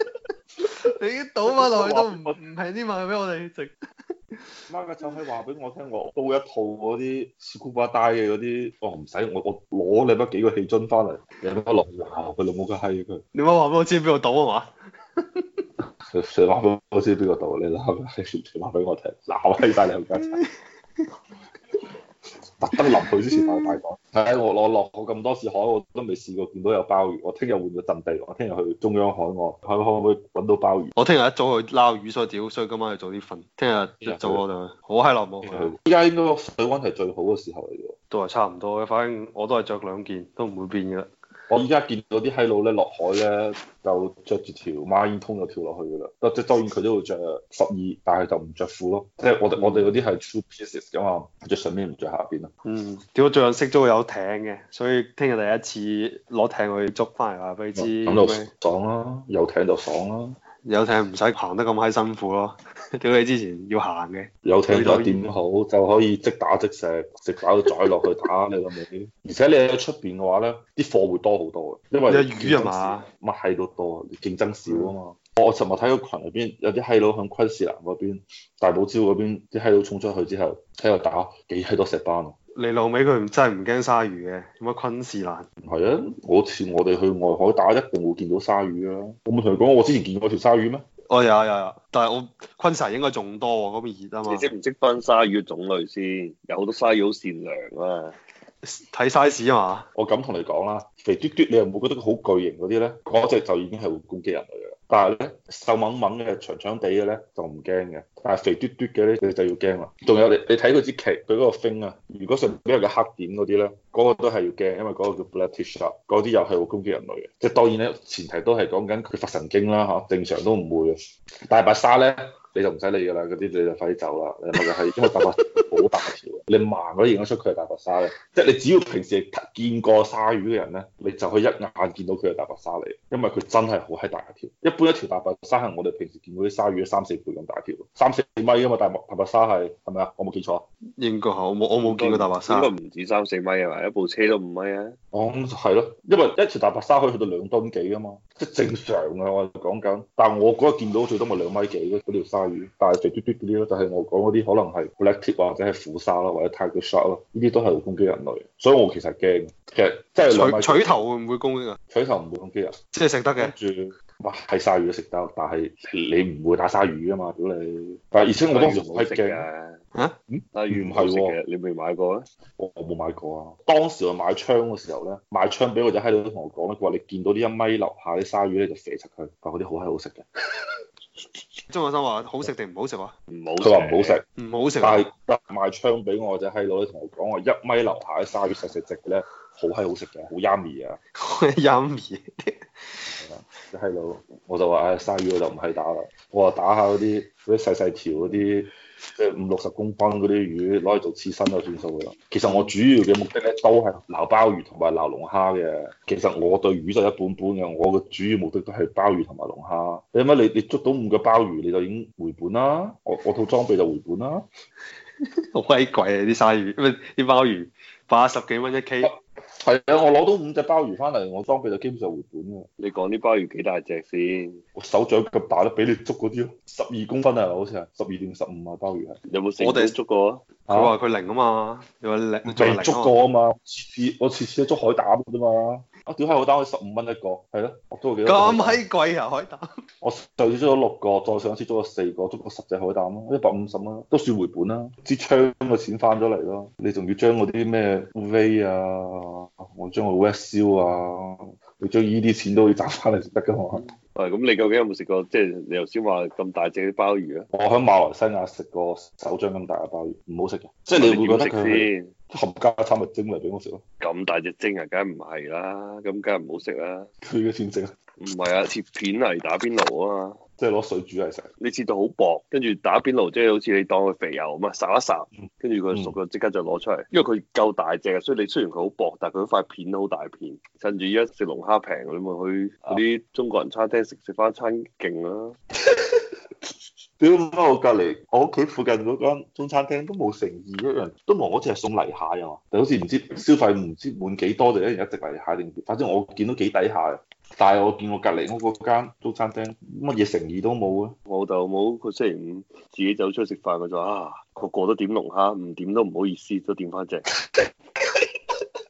你倒翻落去都 唔唔平啲賣俾我哋食，媽嘅就係話俾我聽，我煲一套嗰啲 scuba d 嘅嗰啲，我唔使，我我攞你乜幾個氣樽翻嚟，你乜落鬧佢老母嘅閪佢，你咪話俾我知邊度倒啊嘛？佢你話俾我知邊個道理啦， 你話俾我聽，鬧閪晒你冚家鏟。特登臨去之前買大港。係我我落過咁多次海，我都未試過見到有鮑魚。我聽日換咗陣地，我聽日去中央海岸，睇可唔可以揾到鮑魚。我聽日一早去撈魚，所以屌，所以今晚要早啲瞓。聽日一早我 就去好閪耐冇去，依家應該個水温係最好嘅時候嚟嘅。都係差唔多嘅。反正我都係着兩件，都唔會變嘅啦。我依家見到啲閪佬咧落海咧，就着住條孖煙通就跳落去㗎啦。不即係當然佢都會着十二，但係就唔着褲咯。即係我哋我哋嗰啲係 two pieces 㗎嘛，着上面唔着下邊咯。嗯，屌，最近識咗個有艇嘅，所以聽日第一次攞艇去捉翻嚟話俾你哦知。咁就爽啦，有艇就爽啦。有艇唔使行得咁閪辛苦咯。屌你之前要行嘅，有艇就點好，就可以即打即食，食飽就再落去打你老味。而且你喺出邊嘅話咧，啲貨會多好多嘅，因為有魚啊嘛嗯競爭少，乜閪都多，競爭少啊嘛。我我尋日睇個群入邊有啲閪佬響昆士蘭嗰邊、大堡礁嗰邊啲閪佬衝出去之後喺度打幾閪多石斑啊！你老尾佢唔真係唔驚鯊魚嘅，咁啊昆士蘭唔係啊，我似我哋去外海打一定會見到鯊魚啊！我冇同佢講我之前見過條鯊魚咩？我哦有有有，但係我昆士蘭應該仲多喎，嗰邊熱啊嘛你。識唔識分鯊魚嘅種類先？有好多鯊魚好善良啊嘛，睇 size 啊嘛，我咁同你講啦，肥嘟嘟你又唔會覺得佢好巨型嗰啲咧，嗰只就已經係會攻擊人類嘅啦。但係咧瘦掹掹嘅長長地嘅咧就唔驚嘅，但係肥嘟嘟嘅咧你就要驚啦。仲有你你睇佢支旗，佢嗰個 fin 啊，如果上邊有個黑點嗰啲咧，嗰、個都係要驚，因為嗰個叫 black tip shark，嗰啲又係會攻擊人類嘅。即係當然咧，前提都係講緊佢發神經啦嚇，正常都唔會嘅。大白鯊咧你就唔使理㗎啦，嗰啲你就快啲走啦，你咪就係因為大白鯊好好大條嘅，你盲都認得出佢係大白鯊嘅。即係你只要平時係見過鯊魚嘅人咧，你就可以一眼見到佢係大白鯊嚟，因為佢真係好閪大條。一般一條大白鯊係我哋平時見嗰啲鯊魚嘅三四倍咁大條，三四米㗎嘛，大白大白鯊係係咪啊？我冇記錯啊。應該係我冇我冇見過大白應該鯊，唔止三四米係嘛，一部車都五米啊。哦，咁就係咯，因為一條大白鯊可以去到兩噸幾噶啊嘛，即係正常嘅我哋講緊。但係我嗰日見到最多咪兩米幾嗰嗰條鯊魚，但係肥嘟嘟嗰啲咯，就係我講嗰啲可能係 black tip 啊或者係虎鯊啦，或者 tiger shark 咯，呢啲都係會攻擊人類，所以我其實驚，其實真係兩米取取頭會唔會攻擊啊？取頭唔會攻擊人，即係食得嘅嗯跟。住。哇，係鯊魚都食得，但係你唔會打鯊魚噶啊嘛，屌你！但係而且我當時好閪食驚。㗎。嚇？嗯鯊魚唔唔係係食喎嘅，你未買過啊？我我冇買過啊！當時我買槍嘅時候咧，買槍俾我隻閪佬同我講咧，佢話你見到呢一米樓下啲鯊魚咧就射柒佢，話嗰啲好閪好食嘅。張學生話好食定唔好食啊？唔好。佢話唔好。食，唔好食但啊！係買槍俾我隻閪佬咧同我講話一米樓下啲鯊魚細細隻嘅咧，好閪好食嘅，好 yummy 啊！ 陰兒隻閪佬我就話唉、鯊魚我就唔係打啦，我話打下嗰啲嗰啲細細條嗰啲即係五六十公分嗰啲魚攞嚟做刺身就算數㗎啦。其實我主要嘅目的咧都係撈鮑魚同埋撈龍蝦嘅。其實我對魚就一般般嘅，我嘅主要目的都係鮑魚同埋龍蝦。你諗下你你捉到五個鮑魚你就已經回本啦，我我套裝備就回本啦。好鬼貴啊！啲鯊魚，唔係啲鮑魚，八十幾蚊一 K，係啊，我攞到五隻鮑魚翻嚟，我裝備就基本上回本嘅。你講啲鮑魚幾大隻先？我手掌咁大都俾你捉嗰啲咯，十二公分啊，好似係十二定十五啊，鮑魚係。有冇成我哋功捉過啊？佢話佢零啊嘛，你話零，仲未話零捉啊嘛過啊嘛，次次我次次都捉海膽嘅啫嘛。啊，屌海膽可以十五蚊一個，係咯，我捉過幾多？咁閪貴啊！海膽我上次捉咗六個，再上次捉咗四個，捉咗十隻海膽咯，一百五十蚊都算回本啦。支槍嘅錢翻咗嚟咯，你仲要將嗰啲咩 V 啊，我將個 West 燒啊，你將呢啲錢都要賺翻嚟先得㗎嘛。喂，咁你究竟有冇食過？即係你頭先話咁大隻啲鮑魚啊？我喺馬來西亞食過手掌咁大嘅鮑魚，唔好食嘅，即係你會覺點得佢係食先？冚家產咪蒸嚟俾我食咯，咁大隻蒸啊，梗係唔係啦，咁梗係唔好食啦。佢嘅錢蒸，唔係啊，切片嚟打邊爐啊嘛，即係攞水煮嚟食。你切到好薄，跟住打邊爐即係好似你當佢肥油咁啊，烚一烚，跟住佢熟咗即刻就攞出嚟，因為佢夠大隻啊，所以你雖然佢好薄，但係佢嗰塊片都好大片。趁住依家食龍蝦平，你咪去嗰啲中國人餐廳食食翻餐勁啦。屌乜！我隔離我屋企附近嗰間中餐廳都冇誠意一樣，都冇好似係送泥蟹啊嘛，但好似唔知消費唔知滿幾多就一人一隻泥蟹定，反正我見到幾抵下嘅。但係我見我隔離屋嗰間中餐廳乜嘢誠意都冇啊！我老豆老母佢星期五自己走出去食飯，佢就話啊，個個都點龍蝦，唔點都唔好意思，都點翻隻。